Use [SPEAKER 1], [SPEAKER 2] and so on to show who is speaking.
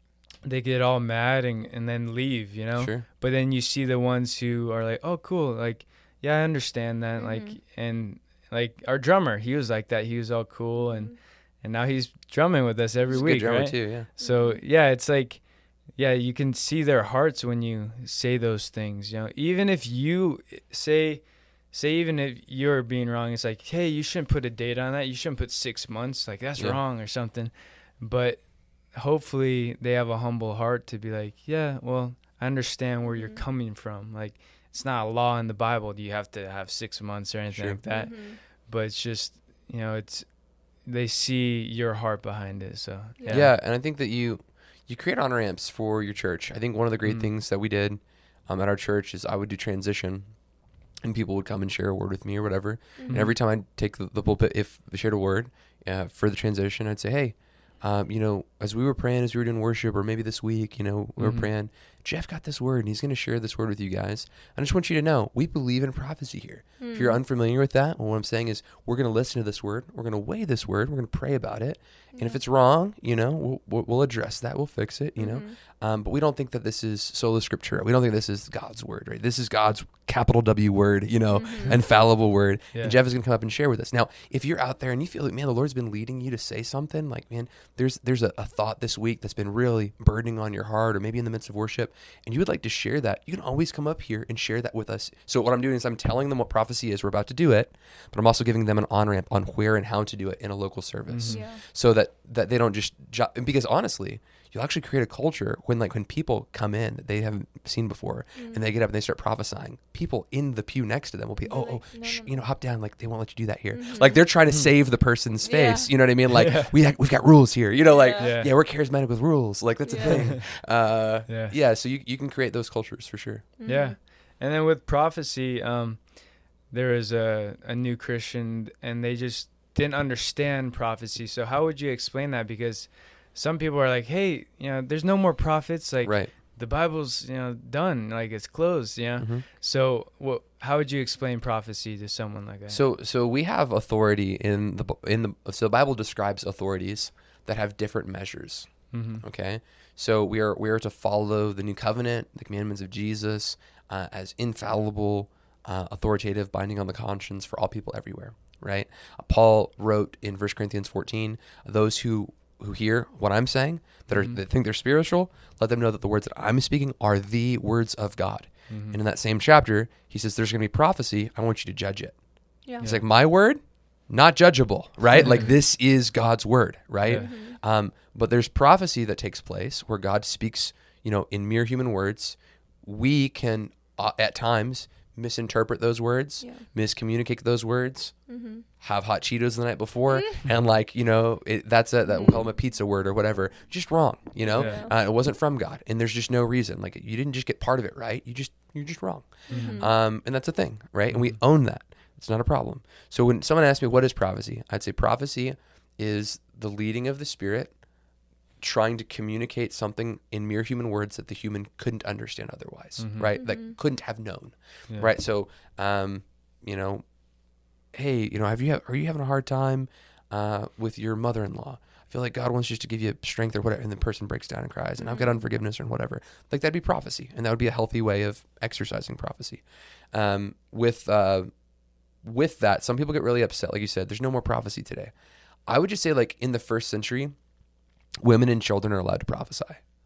[SPEAKER 1] They get all mad and, and then leave you know
[SPEAKER 2] Sure.
[SPEAKER 1] but then you see the ones who are like oh cool like yeah i understand that like
[SPEAKER 3] Mhm.
[SPEAKER 1] and like our drummer he was like that he was all cool and and now he's drumming with us every
[SPEAKER 2] He's a
[SPEAKER 1] week
[SPEAKER 2] good drummer
[SPEAKER 1] right
[SPEAKER 2] too. Yeah.
[SPEAKER 1] so
[SPEAKER 3] Mhm.
[SPEAKER 1] yeah it's like yeah you can see their hearts when you say those things you know even if you say say even if you're being wrong it's like hey you shouldn't put a date on that you shouldn't put six months like that's
[SPEAKER 2] Yeah.
[SPEAKER 1] wrong or something but hopefully they have a humble heart to be like yeah well i understand where you're
[SPEAKER 3] Mhm.
[SPEAKER 1] coming from like it's not a law in the bible you have to have six months or anything
[SPEAKER 2] Sure.
[SPEAKER 1] like that
[SPEAKER 3] Mhm.
[SPEAKER 1] but it's just you know it's they see your heart behind it so
[SPEAKER 2] Yeah.
[SPEAKER 1] yeah,
[SPEAKER 2] and I think that you you create on ramps for your church. I think one of the great
[SPEAKER 1] Mm.
[SPEAKER 2] things that we did um, at our church is I would do transition, and people would come and share a word with me or whatever. And every time I'd take the, the pulpit, if they shared a word uh, for the transition, I'd say, "Hey, um, you know, as we were praying, as we were doing worship, or maybe this week, you know, we were
[SPEAKER 1] Mhm.
[SPEAKER 2] praying. Jeff got this word, and he's going to share this word with you guys. I just want you to know we believe in prophecy here. If you're
[SPEAKER 3] Mhm.
[SPEAKER 2] unfamiliar with that, well, what I'm saying is we're going to listen to this word, we're going to weigh this word, we're going to pray about it, and if it's wrong, you know, we'll, we'll, we'll address that, we'll fix it, you know.
[SPEAKER 3] Mhm.
[SPEAKER 2] Um, but we don't think that this is sola scriptura. We don't think this is God's word, right? This is God's capital W word, you know,
[SPEAKER 3] Mhm.
[SPEAKER 2] infallible word.
[SPEAKER 1] Yeah.
[SPEAKER 2] And Jeff is going to come up and share with us. Now, if you're out there and you feel like, man, the Lord's been leading you to say something, like, man, there's there's a, a thought this week that's been really burdening on your heart, or maybe in the midst of worship, and you would like to share that, you can always come up here and share that with us. So what I'm doing is I'm telling them what prophecy is. We're about to do it, but I'm also giving them an on ramp on where and how to do it in a local service
[SPEAKER 1] Mhm.
[SPEAKER 3] Yeah.
[SPEAKER 2] so that that they don't just jo- because honestly you'll actually create a culture when like when people come in that they haven't seen before and they get up and they start prophesying people in the pew next to them will be
[SPEAKER 3] Be
[SPEAKER 2] oh
[SPEAKER 3] like,
[SPEAKER 2] oh
[SPEAKER 3] "No,
[SPEAKER 2] shh,
[SPEAKER 3] no,
[SPEAKER 2] you know hop down like they won't let you do that here
[SPEAKER 3] Mhm.
[SPEAKER 2] like they're trying to save the person's
[SPEAKER 3] Yeah.
[SPEAKER 2] face you know what i mean like
[SPEAKER 1] Yeah.
[SPEAKER 2] we ha- we've got rules here you know like
[SPEAKER 3] Yeah.
[SPEAKER 2] yeah,
[SPEAKER 1] Yeah.
[SPEAKER 2] we're charismatic with rules like that's a thing uh
[SPEAKER 1] Yeah.
[SPEAKER 2] yeah so you, you can create those cultures for sure
[SPEAKER 1] Yeah.
[SPEAKER 3] Mhm.
[SPEAKER 1] And then with prophecy, um, there was a, a new Christian and they just didn't understand prophecy. So how would you explain that? Because some people are like, hey, you know, there's no more prophets. Like
[SPEAKER 2] right
[SPEAKER 1] the Bible's, you know, done. Like it's closed. You know.
[SPEAKER 2] Mhm.
[SPEAKER 1] So what? How would you explain prophecy to someone like that?
[SPEAKER 2] So so we have authority in the in the so the Bible describes authorities that have different measures.
[SPEAKER 1] hmm
[SPEAKER 2] Okay, so we are we are to follow the new covenant, the commandments of Jesus, uh, as infallible, uh, authoritative, binding on the conscience for all people everywhere. Right? Uh, Paul wrote in 1 Corinthians 14, those who who hear what I'm saying that are
[SPEAKER 1] Mhm.
[SPEAKER 2] that think they're spiritual, let them know that the words that I'm speaking are the words of God.
[SPEAKER 1] hmm
[SPEAKER 2] And in that same chapter, he says, "There's going to be prophecy. I want you to judge it."
[SPEAKER 3] Yeah.
[SPEAKER 2] It's
[SPEAKER 1] Yeah.
[SPEAKER 2] like my word, not judgeable, right? like this is God's word, right?
[SPEAKER 1] Yeah.
[SPEAKER 3] Mhm.
[SPEAKER 2] Um, but there's prophecy that takes place where God speaks, you know, in mere human words. We can, uh, at times, misinterpret those words,
[SPEAKER 3] Yeah.
[SPEAKER 2] miscommunicate those words,
[SPEAKER 3] Mhm.
[SPEAKER 2] have hot Cheetos the night before, and like you know, it, that's a that we'll call them a pizza word or whatever. Just wrong, you know.
[SPEAKER 1] Yeah.
[SPEAKER 2] Uh, it wasn't from God, and there's just no reason. Like you didn't just get part of it right. You just you're just wrong.
[SPEAKER 3] Mhm.
[SPEAKER 2] Um, and that's a thing, right? And we own that. It's not a problem. So when someone asks me what is prophecy, I'd say prophecy is the leading of the spirit trying to communicate something in mere human words that the human couldn't understand otherwise,
[SPEAKER 1] Mhm.
[SPEAKER 2] right?
[SPEAKER 3] Mhm.
[SPEAKER 2] That couldn't have known,
[SPEAKER 1] Yeah.
[SPEAKER 2] right? So, um, you know, hey, you know, have you have, are you having a hard time uh, with your mother-in-law? I feel like God wants just to give you strength or whatever, and the person breaks down and cries, and I've got unforgiveness or whatever. Like that'd be prophecy, and that would be a healthy way of exercising prophecy. Um, with uh, with that, some people get really upset. Like you said, there's no more prophecy today. I would just say, like in the first century, women and children are allowed to prophesy.